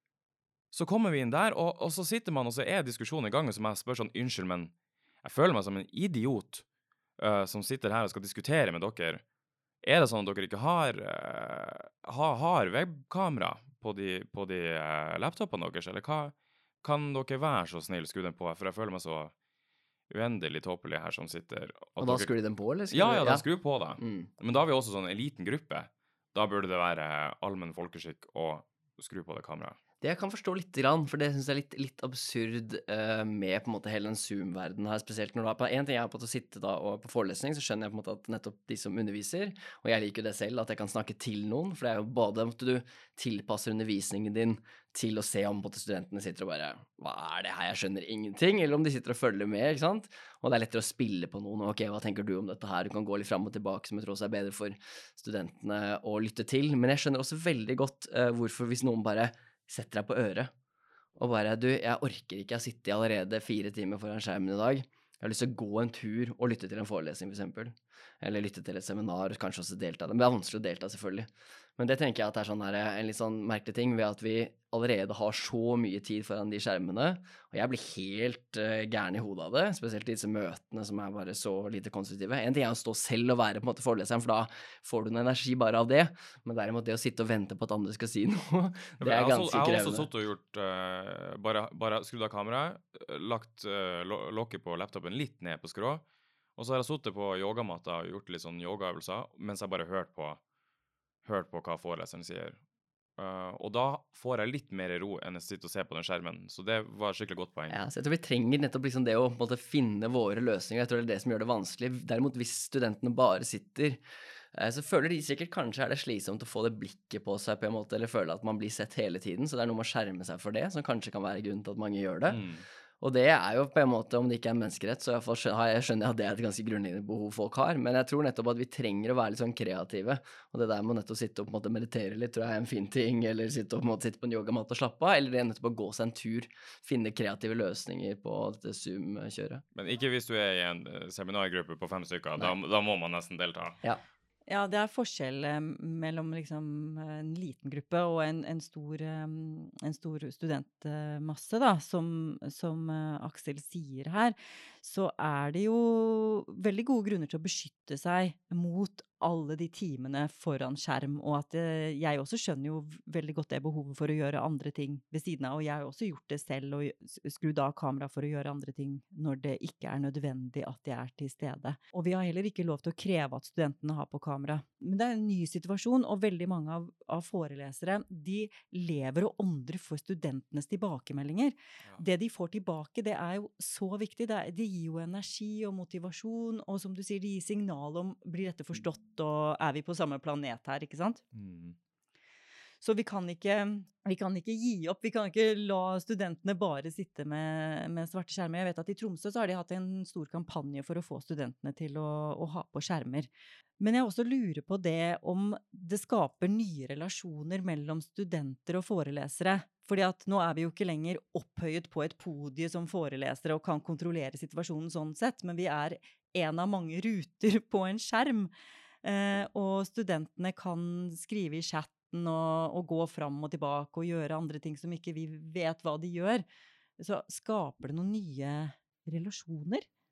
Så kommer vi inn der, og, og så sitter man, og så er diskusjonen i gang, og så må jeg spørre sånn Unnskyld, men jeg føler meg som en idiot uh, som sitter her og skal diskutere med dere er det sånn at dere ikke har, uh, har, har webkamera på de, på de uh, laptopene deres, eller hva kan dere være så snill skru den på? For jeg føler meg så uendelig tåpelig her som sitter. Og, da skrur de den på, eller? Ja, ja, da ja. skrur på da. Mm. Men da har vi også sånn en liten gruppe. Da burde det være allmenn folkeskikk å skru på det kameraet. Det jeg kan forstå litt, for det syns jeg er litt, litt absurd uh, med på en måte hele den Zoom-verdenen her, spesielt når du har på En ting er på å sitte da og på forelesning, så skjønner jeg på en måte at nettopp de som underviser, og jeg liker jo det selv, at jeg kan snakke til noen, for det er jo både at du tilpasser undervisningen din til å se om studentene sitter og bare Hva er det her, jeg skjønner ingenting, eller om de sitter og følger med, ikke sant, og det er lettere å spille på noen, ok, hva tenker du om dette her, du kan gå litt fram og tilbake, som jeg tror også er bedre for studentene å lytte til, men jeg skjønner også veldig godt uh, hvorfor hvis noen bare setter deg på øret og bare Du, jeg orker ikke, jeg har allerede fire timer foran skjermen i dag. Jeg har lyst til å gå en tur og lytte til en forelesning, f.eks. Eller lytte til et seminar, kanskje også delta. Det er vanskelig å delta, selvfølgelig. Men det tenker jeg at er sånn her, en litt sånn merkelig ting ved at vi allerede har så mye tid foran de skjermene. Og jeg blir helt uh, gæren i hodet av det, spesielt disse møtene som er bare så lite konstruktive. En ting er å stå selv og være på en måte foreleseren, for da får du noe energi bare av det. Men derimot det å sitte og vente på at andre skal si noe, det er ganske krevende. Jeg har også sittet og gjort uh, bare, bare skrudd av kameraet, eh, lagt uh, lokket på laptopen litt ned på skrå, og så har jeg sittet på yogamatta og gjort litt sånn yogaøvelser mens jeg bare hørt på hørt på hva foreleseren sier. Uh, og da får jeg litt mer ro enn å sitte og se på den skjermen. Så det var et skikkelig godt poeng. Ja, så jeg tror vi trenger nettopp liksom det å måte, finne våre løsninger. Jeg tror det er det som gjør det vanskelig. Derimot, hvis studentene bare sitter uh, så føler de sikkert kanskje er det slitsomt å få det blikket på seg, på en måte, eller føle at man blir sett hele tiden. Så det er noe med å skjerme seg for det, som kanskje kan være grunnen til at mange gjør det. Mm. Og det er jo på en måte, om det ikke er menneskerett, så jeg skjønner jeg at det er et ganske grunnleggende behov folk har. Men jeg tror nettopp at vi trenger å være litt sånn kreative. Og det der med nettopp sitte og på en måte meditere litt, tror jeg er en fin ting. Eller sitte, og, på en måte, sitte på en yogamatte og slappe av. Eller det er nettopp å gå seg en tur. Finne kreative løsninger på dette Zoom-kjøret. Men ikke hvis du er i en eh, seminargruppe på fem stykker. Da, da, må man nesten delta. Ja. Ja, det er forskjell eh, mellom liksom en liten gruppe og en, en, stor, eh, en stor, studentmasse, da, som, som eh, Aksel sier her. Så er det jo veldig gode grunner til å beskytte seg mot alle de timene foran skjerm, og at eh, jeg også skjønner jo veldig godt det behovet for å gjøre andre ting ved siden av, og jeg har også gjort det selv og skrudd av kamera for å gjøre andre ting når det ikke er nødvendig at jeg er til stede. Og vi har heller ikke lov til å kreve at studentene har på kamera. Men det er en ny situasjon, og veldig mange av, av forelesere de lever og åndrer for studentenes tilbakemeldinger. Ja. Det de får tilbake, det er jo så viktig. Det, er, det gir jo energi og motivasjon, og som du sier, det gir signal om blir dette forstått og er vi på samme planet her, ikke sant? Mm. Så vi kan, ikke, vi kan, ikke, gi opp. Vi kan ikke la studentene bare sitte med, med, svarte skjermer. Jeg vet at I Tromsø så har de hatt en stor kampanje for å få studentene til å, å, ha på skjermer. Men jeg også lurer på det om det skaper nye relasjoner mellom studenter og forelesere. Fordi at nå er vi jo ikke lenger opphøyet på et podie som forelesere og kan kontrollere situasjonen sånn sett, men vi er en av mange ruter på en skjerm. Eh, og studentene kan skrive i chatten og, og, gå fram og tilbake og gjøre andre ting som ikke vi vet hva de gjør. Så skaper det noen nye relasjoner?